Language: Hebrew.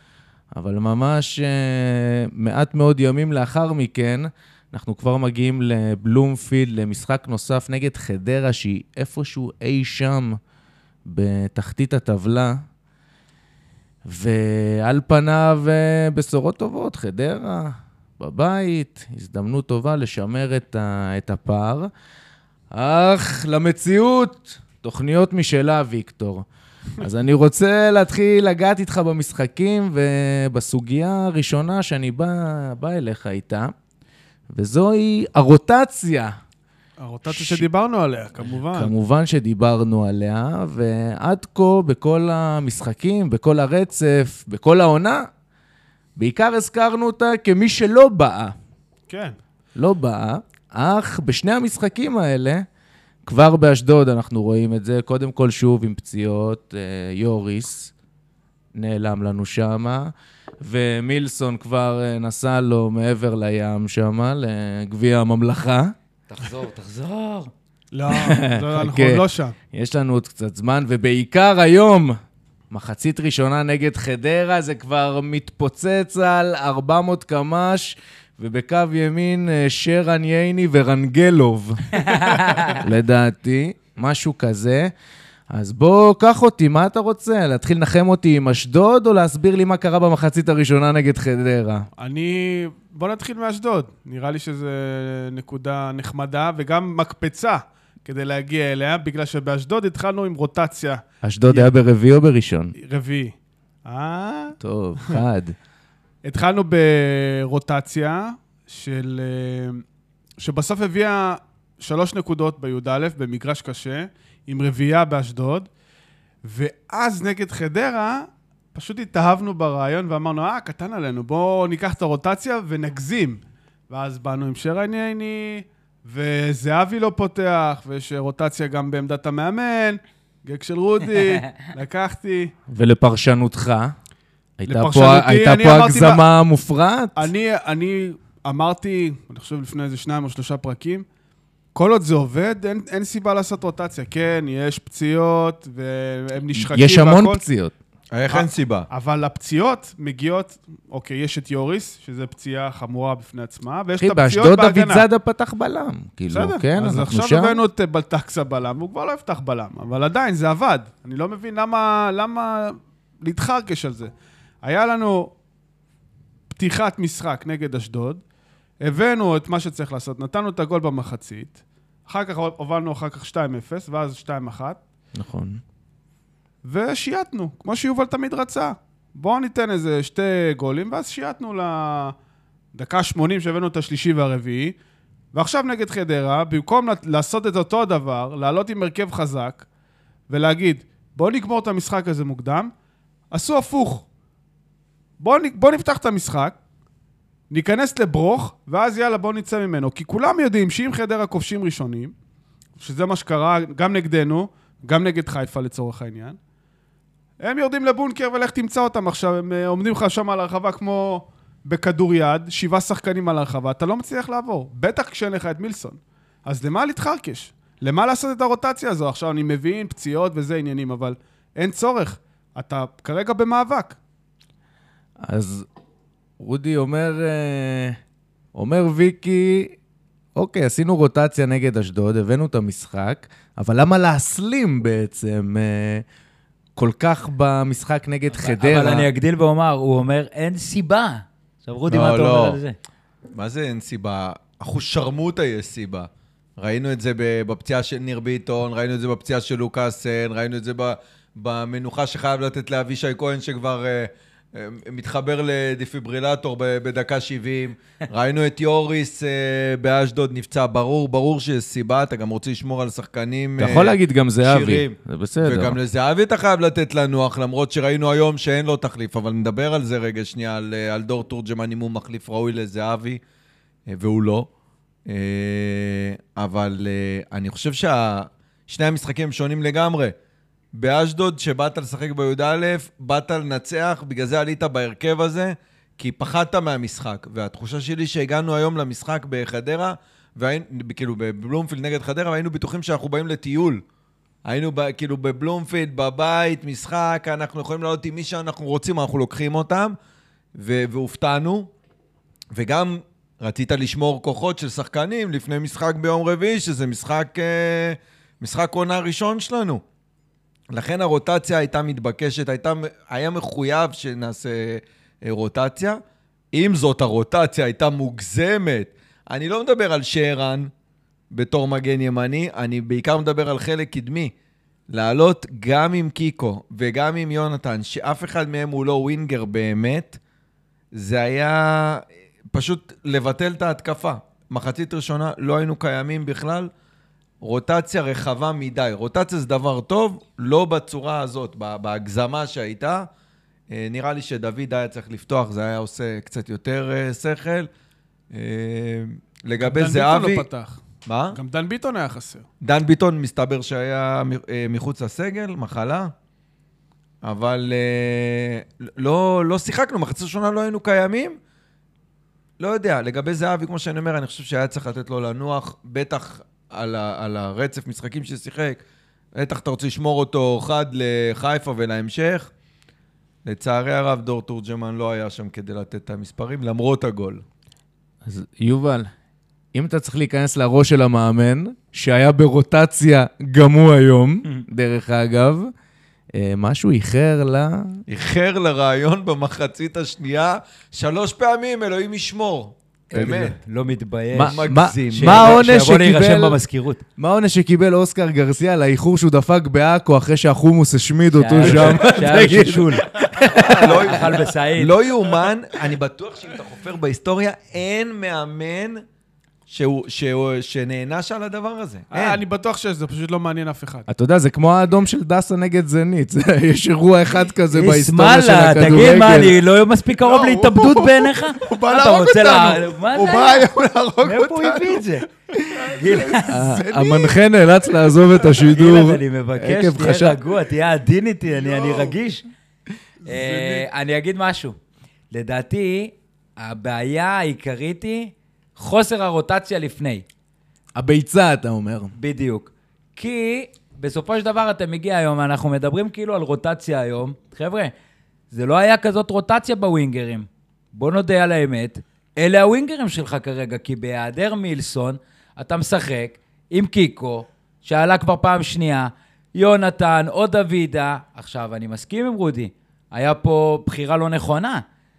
אבל ממש אה, מעט מאוד ימים לאחר מכן, אנחנו כבר מגיעים לבלומפילד, למשחק נוסף נגד חדרה, שהיא איפשהו אי שם בתחתית הטבלה. ועל פניו, אה, בשורות טובות, חדרה, בבית, הזדמנות טובה לשמר את, ה, את הפער. אך למציאות, תוכניות משלה, ויקטור. אז אני רוצה להתחיל לגעת איתך במשחקים ובסוגיה הראשונה שאני בא, בא אליך איתה, וזוהי הרוטציה. הרוטציה ש- שדיברנו עליה, כמובן. כמובן שדיברנו עליה, ועד כה בכל המשחקים, בכל הרצף, בכל העונה, בעיקר הזכרנו אותה כמי שלא באה. כן. לא באה, אך בשני המשחקים האלה, כבר באשדוד אנחנו רואים את זה, קודם כל שוב עם פציעות, אה, יוריס נעלם לנו שמה, ומילסון כבר אה, נסע לו מעבר לים שמה, לגביע הממלכה. תחזור, תחזור. לא, לא, אנחנו חכה. עוד לא שם. יש לנו עוד קצת זמן, ובעיקר היום, מחצית ראשונה נגד חדרה, זה כבר מתפוצץ על 400 קמ"ש, ובקו ימין אה, שרן ייני ורנגלוב, לדעתי, משהו כזה. אז בוא, קח אותי, מה אתה רוצה? להתחיל לנחם אותי עם אשדוד, או להסביר לי מה קרה במחצית הראשונה נגד חדרה? אני... בוא נתחיל מאשדוד. נראה לי שזו נקודה נחמדה וגם מקפצה כדי להגיע אליה, בגלל שבאשדוד התחלנו עם רוטציה אשדוד היה ברביעי או בראשון? רביעי. אה? טוב, חד. התחלנו ברוטציה של... אה, שבסוף הביאה שלוש נקודות בי"א במגרש קשה, עם רביעייה באשדוד, ואז נגד חדרה, פשוט התאהבנו ברעיון ואמרנו, אה, קטן עלינו, בואו ניקח את הרוטציה ונגזים. ואז באנו עם שרן ייני, וזהבי לא פותח, ויש רוטציה גם בעמדת המאמן, גג של רודי, לקחתי. ולפרשנותך, הייתה פה, לפרשנותי, הייתה אני פה אמרתי הגזמה מופרעת? אני, אני אמרתי, אני חושב לפני איזה שניים או שלושה פרקים, כל עוד זה עובד, אין, אין סיבה לעשות רוטציה. כן, יש פציעות, והם נשחקים יש המון והכל, פציעות. איך אין סיבה? אבל הפציעות מגיעות, אוקיי, יש את יוריס, שזו פציעה חמורה בפני עצמה, ויש אחי, את הפציעות באשדוד בהגנה. דוד זאדה פתח בלם. כאילו, בסדר, כן, אז אנחנו עכשיו שם. הבאנו את אה, בלטקסה בלם, הוא כבר לא יפתח בלם, אבל עדיין, זה עבד. אני לא מבין למה, למה להתחרקש על זה. היה לנו פתיחת משחק נגד אשדוד, הבאנו את מה שצריך לעשות, נתנו את הגול במחצית, אחר כך הובלנו אחר כך 2-0, ואז 2-1, נכון. ושייתנו, כמו שיובל תמיד רצה. בואו ניתן איזה שתי גולים, ואז שייתנו לדקה 80 שהבאנו את השלישי והרביעי, ועכשיו נגד חדרה, במקום לת- לעשות את אותו הדבר, לעלות עם הרכב חזק, ולהגיד, בואו נגמור את המשחק הזה מוקדם, עשו הפוך. בואו בוא נפתח את המשחק, ניכנס לברוך, ואז יאללה, בואו נצא ממנו. כי כולם יודעים שאם חדרה כובשים ראשונים, שזה מה שקרה גם נגדנו, גם נגד חיפה לצורך העניין, הם יורדים לבונקר ולך תמצא אותם עכשיו, הם אה, עומדים לך שם על הרחבה כמו בכדור יד, שבעה שחקנים על הרחבה, אתה לא מצליח לעבור. בטח כשאין לך את מילסון. אז למה להתחרקש? למה לעשות את הרוטציה הזו? עכשיו אני מבין, פציעות וזה עניינים, אבל אין צורך. אתה כרגע במאבק. אז רודי אומר, אה, אומר ויקי, אוקיי, עשינו רוטציה נגד אשדוד, הבאנו את המשחק, אבל למה להסלים בעצם אה, כל כך במשחק נגד חדרה? אבל אני אגדיל ואומר, הוא אומר, אין סיבה. עכשיו, רודי, לא, מה אתה לא. אומר על זה? מה זה אין סיבה? אחושרמוטה יש סיבה. ראינו את זה ב- בפציעה של ניר ביטון, ראינו את זה בפציעה של לוקאסן, ראינו את זה ב- במנוחה שחייב לתת לאבישי כהן שכבר אה, אה, מתחבר לדפיברילטור ב- בדקה 70. ראינו את יוריס אה, באשדוד נפצע. ברור, ברור שיש סיבה, אתה גם רוצה לשמור על שחקנים... אתה אה, יכול להגיד גם זהבי, שירים. זה בסדר. וגם לזהבי אתה חייב לתת לנוח, למרות שראינו היום שאין לו תחליף, אבל נדבר על זה רגע שנייה, על, אה, על דור תורג'מן אם הוא מחליף ראוי לזהבי, אה, והוא לא. אה, אבל אה, אני חושב ששני המשחקים הם שונים לגמרי. באשדוד, שבאת לשחק בי"א, באת לנצח, בגלל זה עלית בהרכב הזה, כי פחדת מהמשחק. והתחושה שלי שהגענו היום למשחק בחדרה, והיינו, כאילו בבלומפילד נגד חדרה, והיינו בטוחים שאנחנו באים לטיול. היינו ב, כאילו בבלומפילד, בבית, משחק, אנחנו יכולים לעלות עם מי שאנחנו רוצים, אנחנו לוקחים אותם, ו- והופתענו. וגם רצית לשמור כוחות של שחקנים לפני משחק ביום רביעי, שזה משחק, אה, משחק עונה ראשון שלנו. לכן הרוטציה הייתה מתבקשת, הייתה, היה מחויב שנעשה אה, רוטציה. עם זאת, הרוטציה הייתה מוגזמת. אני לא מדבר על שרן בתור מגן ימני, אני בעיקר מדבר על חלק קדמי. לעלות גם עם קיקו וגם עם יונתן, שאף אחד מהם הוא לא ווינגר באמת, זה היה פשוט לבטל את ההתקפה. מחצית ראשונה לא היינו קיימים בכלל. רוטציה רחבה מדי. רוטציה זה דבר טוב, לא בצורה הזאת, בה- בהגזמה שהייתה. אה, נראה לי שדוד היה צריך לפתוח, זה היה עושה קצת יותר אה, שכל. אה, לגבי דן זהבי... אה? ביטון לא פתח. מה? גם דן ביטון היה חסר. דן ביטון מסתבר שהיה מ- אה, מחוץ לסגל, מחלה, אבל אה, לא, לא שיחקנו, מחצית ראשונה לא היינו קיימים. לא יודע, לגבי זהבי, כמו שאני אומר, אני חושב שהיה צריך לתת לו לנוח, בטח על, ה, על הרצף משחקים ששיחק, בטח אתה רוצה לשמור אותו חד לחיפה ולהמשך. לצערי הרב, דור תורג'מן לא היה שם כדי לתת את המספרים, למרות הגול. אז יובל, אם אתה צריך להיכנס לראש של המאמן, שהיה ברוטציה גם הוא היום, דרך אגב, אה, משהו איחר ל... איחר לרעיון במחצית השנייה שלוש פעמים, אלוהים ישמור. באמת. לא מתבייש. מה- מגזים. ש- אה, מה העונש שיבוא להירשם שקיבל... במזכירות. מה העונש שקיבל אוסקר גרסיה על האיחור שהוא דפק בעכו אחרי שהחומוס השמיד אותו שם? שהיה תגיד. ששול. לא אכל בסעיד. לא יאומן, אני בטוח שאם אתה חופר בהיסטוריה, אין מאמן שהוא, שהוא, שנענש על הדבר הזה. אה, אין. אה, אני בטוח שזה פשוט לא מעניין אף אחד. אתה יודע, זה כמו האדום של דסה נגד זנית. זה- יש אירוע אחד כזה איס בהיסטוריה של מאללה, הכדורגל. תגיד, מה, אני לא מספיק קרוב לא, הוא- להתאבדות בעיניך? הוא בא אתה להרוג רוצה אותנו. לה- מה הוא זה? בא היום להרוג מאיפה הוא אותנו. הביא את זה? גיל, ה- המנחה נאלץ לעזוב את השידור. אילן, אני מבקש, עקב חשד. תהיה רגוע, תהיה עדין איתי, אני אני רגיש. אה, אני אגיד משהו. לדעתי, הבעיה העיקרית היא חוסר הרוטציה לפני. הביצה, אתה אומר. בדיוק. כי בסופו של דבר אתם מגיע היום, אנחנו מדברים כאילו על רוטציה היום. חבר'ה, זה לא היה כזאת רוטציה בווינגרים. בוא נודה על האמת, אלה הווינגרים שלך כרגע, כי בהיעדר מילסון, אתה משחק עם קיקו, שעלה כבר פעם שנייה, יונתן או דוידה. עכשיו, אני מסכים עם רודי, היה פה בחירה לא נכונה.